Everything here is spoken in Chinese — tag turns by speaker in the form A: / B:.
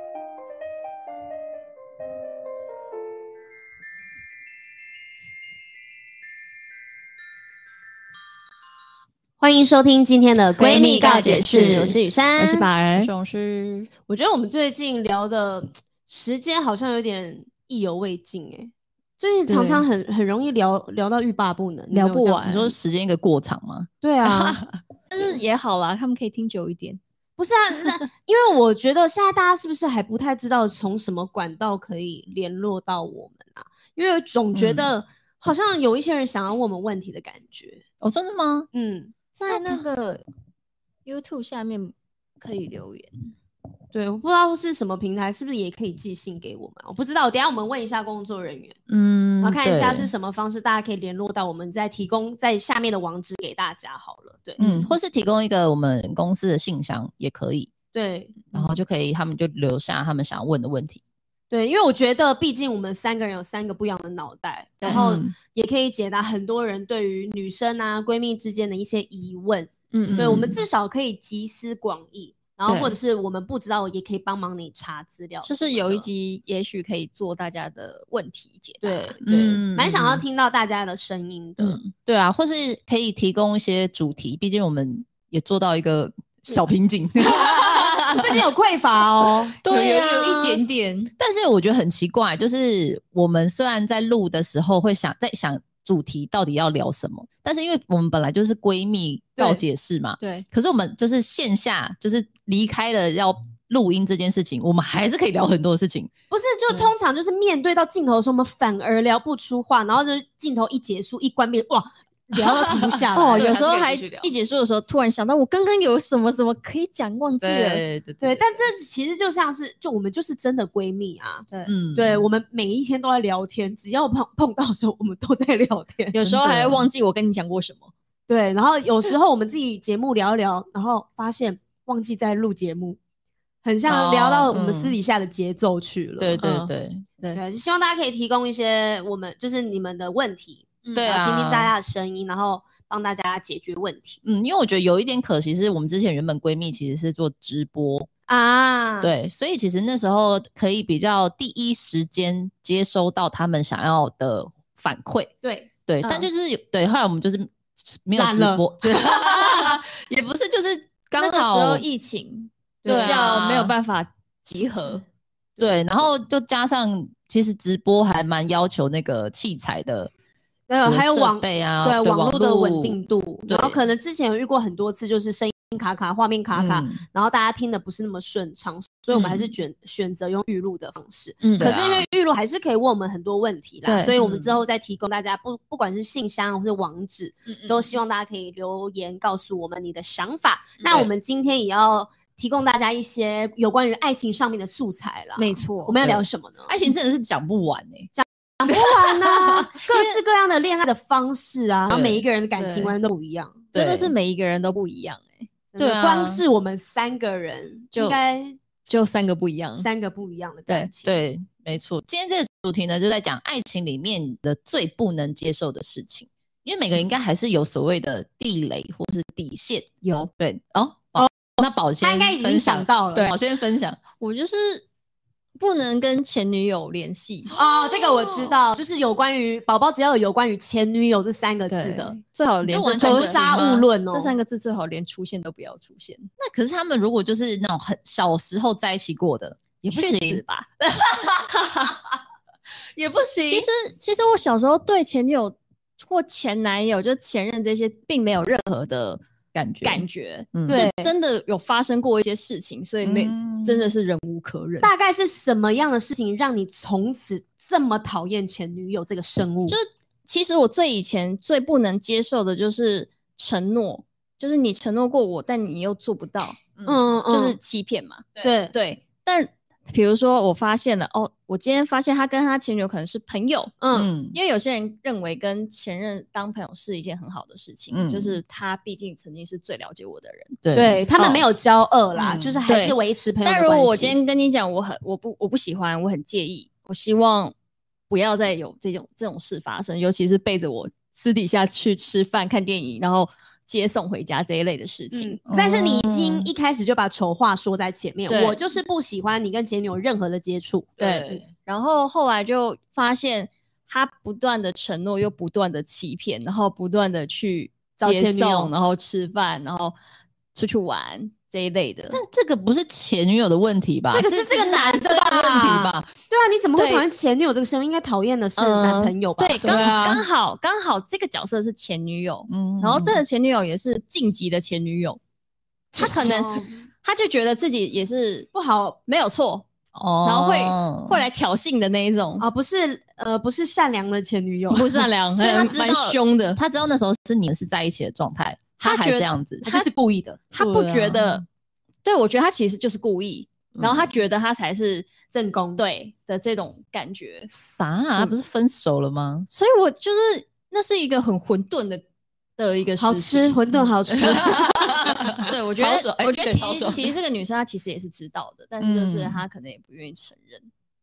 A: 欢迎收听今天的闺蜜告解
B: 闺蜜告解
A: 释，
B: 释
A: 我是雨珊，
B: 我是宝儿，
C: 总是
A: 我觉得我们最近聊的时间好像有点意犹未尽哎、最近常常很很容易聊聊到欲罢不能，你有
B: 聊
A: 没有
B: 不
A: 这样
B: 完。
A: 你说
B: 时间一个过场吗？
A: 对 啊，
B: 但是也好啦，他们可以听久一点。
A: 不是啊，那因为我觉得现在大家是不是还不太知道从什么管道可以联络到我们啊？因为总觉得好像有一些人想要问我们问题的感觉。
B: 哦，真的吗？
A: 嗯，
C: 在那个 YouTube 下面可以留言，
A: 对，我不知道是什么平台，是不是也可以寄信给我们啊？我不知道，等一下我们问一下工作人员，
B: 嗯
A: 然后看一下是
B: 么。
A: 什么方式大家可以联络到我们，再提供在下面的网址给大家好了。对，
B: 嗯，或是提供一个我们公司的信箱也可以，
A: 对，
B: 然后就可以他们就留下他们想要问的问题。
A: 对，因为我觉得，毕竟我们三个人有三个不一样的脑袋，然
C: 对
A: 后
B: 嗯
A: 也可以解答很多人对于女生啊、闺蜜之间的一些疑问。
C: 嗯
A: 对，我们
B: 嗯
A: 至少可以集思广益，然后
B: 对
A: 或者是我们不知道，也可以帮忙你查资料什么
C: 就
A: 的。
C: 是有一集也许可以做大家的问题解答。
A: 对对，
B: 嗯
A: 蛮想要听到大家的声音的。
B: 嗯，对啊，或是可以提供一些主题，毕竟我们也做到一个小瓶颈。
A: 最近有匮乏 哦，
B: 对
C: 有
B: 啊
C: 有有一点点，
B: 但是我觉得很奇怪，就是我们虽然在录的时候会想在想主题到底要聊什么，但是因为我们本来就是闺蜜
A: 对
B: 告解室嘛，
C: 对，
B: 可是我们就是线下就是离开了要录音这件事情，我们还是可以聊很多事情。
A: 不是，就通常就是面对到镜头的时候，我们反而聊不出话，然后就是镜头一结束一关闭，哇，聊到停不下来。
C: 哦，
A: 对
C: 有时候还
B: 还是可以继续聊
C: 一结束的时候，突然想到我刚刚有什么什么可以讲，忘记了。
B: 对
A: 对，但这其实就像是，就我们就是真的闺蜜啊。
B: 嗯
A: 对，我们每一天都在聊天，只要碰碰到的时候，我们都在聊天。
C: 有时候
B: 真的
C: 还会忘记我跟你讲过什么，
A: 对，然后有时候我们自己节目聊一聊，然后发现忘记在录节目，很像
B: 哦
A: 聊到我们
B: 嗯
A: 私底下的节奏去了。
B: 对对
C: 嗯
B: 对
A: 对，希望大家可以提供一些我们就是你们的问题，
B: 对
A: 然
B: 啊，
A: 后听听大家的声音，然后帮大家解决问题
B: 嗯，因为我觉得有一点可惜是我们之前原本闺蜜其实是做直播，
A: 啊。
B: 对，所以其实那时候可以比较第一时间接收到他们想要的反馈，
A: 对，
B: 对，但
A: 嗯
B: 就是有对，后来我们就是没有
A: 懒
B: 直
A: 了
B: 播，也不是，就是
C: 那
B: 刚
C: 个时候
B: 好
C: 疫情比
B: 对啊
C: 较没有办法集合，
B: 对，然
A: 嗯
B: 后就加上其实直播还蛮要求那个器材的，
A: 呃，还有
B: 设
A: 网
B: 备啊，
A: 对网
B: 网
A: 络的稳定
B: 度
A: 度，然后
B: 对
A: 可能之前有遇过很多次，就是声音卡卡、画面卡卡，然后大家听的不是那么顺畅，所以我们还是
B: 嗯
A: 选选择用预录的方式。
C: 嗯
B: 对
A: 可
B: 啊
A: 是因为玉露还是可以问我们很多问题啦，
B: 对
A: 所以我们之后再提供大家不不管是信箱或是网址，
C: 嗯
A: 都希望大家可以留言告诉我们你的想法。
C: 嗯
A: 那我们今天也要提供大家一些有关于爱情上面的素材啦。
C: 没错，
A: 啊我们要聊什么呢？
B: 爱情真的是讲不完哎、
A: 讲不完呢， 各式各样的恋爱的方式啊，然后
B: 对
A: 每一个人的感情
C: 对
A: 观都不一样。
C: 真的
B: 对
C: 是每一个人都不一样哎，
A: 真的
B: 对啊
A: 光是我们三个人
C: 就嗯
A: 应该
C: 就三个不一样，
A: 三个不一样的感情。
B: 对，没错。今天这个主题呢，就在讲爱情里面的最不能接受的事情，因为每个人应该还是有所谓的地雷或是底线。
C: 有
B: 对哦哦，那宝先
A: 他应该已经
B: 分
A: 想到了
B: 对，宝先分享。
C: 我就是不能跟前女友联系，
A: 哦，这个我知道，就是有关于宝宝，只要有有关于前女友这三个字
C: 对
A: 的，，
C: 最好连
B: 就
C: 这
B: 完全
C: 三
A: 格
C: 个
B: 不
C: 字
B: 行
A: 杀
B: 吗
A: 勿论哦。
C: 这三个字最好连出现都不要出现，
B: 那可是他们如果就是那种很小时候在一起过的，也不
C: 去死
B: 行，
C: 吧。
B: 也不行。
C: 其实其实我小时候对前女友或前男友就前任这些并没有任何的
B: 感觉
C: 感觉，
B: 嗯
C: 是
A: 对
C: 真的有发生过一些事情，所以没、
B: 嗯
C: 真的是忍无可忍。
A: 大概是什么样的事情让你从此这么讨厌前女友这个生物？
C: 就是其实我最以前最不能接受的就是承诺，就是你承诺过我，但你又做不到，
A: 嗯，嗯
C: 就是欺骗嘛。
A: 对
C: 对，但比如说我发现了，哦，我今天发现他跟他前女友可能是朋友，
A: 嗯
B: 嗯
C: 因为有些人认为跟前任当朋友是一件很好的事情，
B: 嗯
C: 就是他毕竟曾经是最了解我的人。
B: 对
A: 对他们没有骄傲啦，
B: 嗯
A: 就是还是
C: 嗯哦对
A: 维持朋友的
C: 但
A: 关系。
C: 如果我今天跟你讲，我很我不我不喜欢，我很介意，我希望不要再有这种这种事发生，尤其是背着我私底下去吃饭、看电影，然后接送回家这一类的事情。
A: 嗯但是你已经一开始就把丑话说在前面，
C: 哦对
A: 我就是不喜欢你跟前女友任何的接触。嗯
B: 对，
C: 然后后来就发现他不断的承诺，又不断的欺骗，然后不断的去
A: 找
C: 接
A: 前女友
C: 送，然后吃饭，然后出去玩这一类的。
B: 但这个不是前女友的问题吧？
A: 这啊个是这个男
B: 男
A: 的
B: 生的问题
A: 吧
B: 吧？
A: 对啊，你怎么会
C: 对
A: 讨厌前女友这个生物？应该讨厌的是
C: 嗯
A: 男朋友吧？
C: 对，
B: 对
C: 刚
B: 啊
C: 刚好刚好这个角色是前女友，
B: 嗯
C: 然后这个前女友也是晋级的前女友，她可能
A: 哦
C: 她就觉得自己也是
A: 不好
C: 没有错，
B: 哦
C: 然后会、会来挑衅的那一种，
A: 啊，不是呃，不是善良的前女友，
C: 不善良，
B: 所以她
C: 还
B: 知道
C: 蛮凶的，
B: 他知道那时候是你们是在一起的状态，他
C: 他
B: 还
C: 觉
B: 这
C: 得
B: 样子，
A: 他就是故意的。
C: 她不
B: 对啊
C: 觉得，对我觉得她其实就是故意，
B: 嗯
C: 然后她觉得她才是
A: 正宫
C: 对的这种感觉，
B: 啥啊？
C: 嗯
B: 不是分手了吗？
C: 所以我就是那是一个很混沌的的一个事
A: 好
C: 情
A: 吃，馄饨好 吃，
C: 对，我觉
B: 超爽
C: 得，
B: 哎
C: 我觉得
B: 对超
C: 其实
B: 爽
C: 其实这个女生她其实也是知道的，但是就是
B: 嗯
C: 她可能也不愿意承认。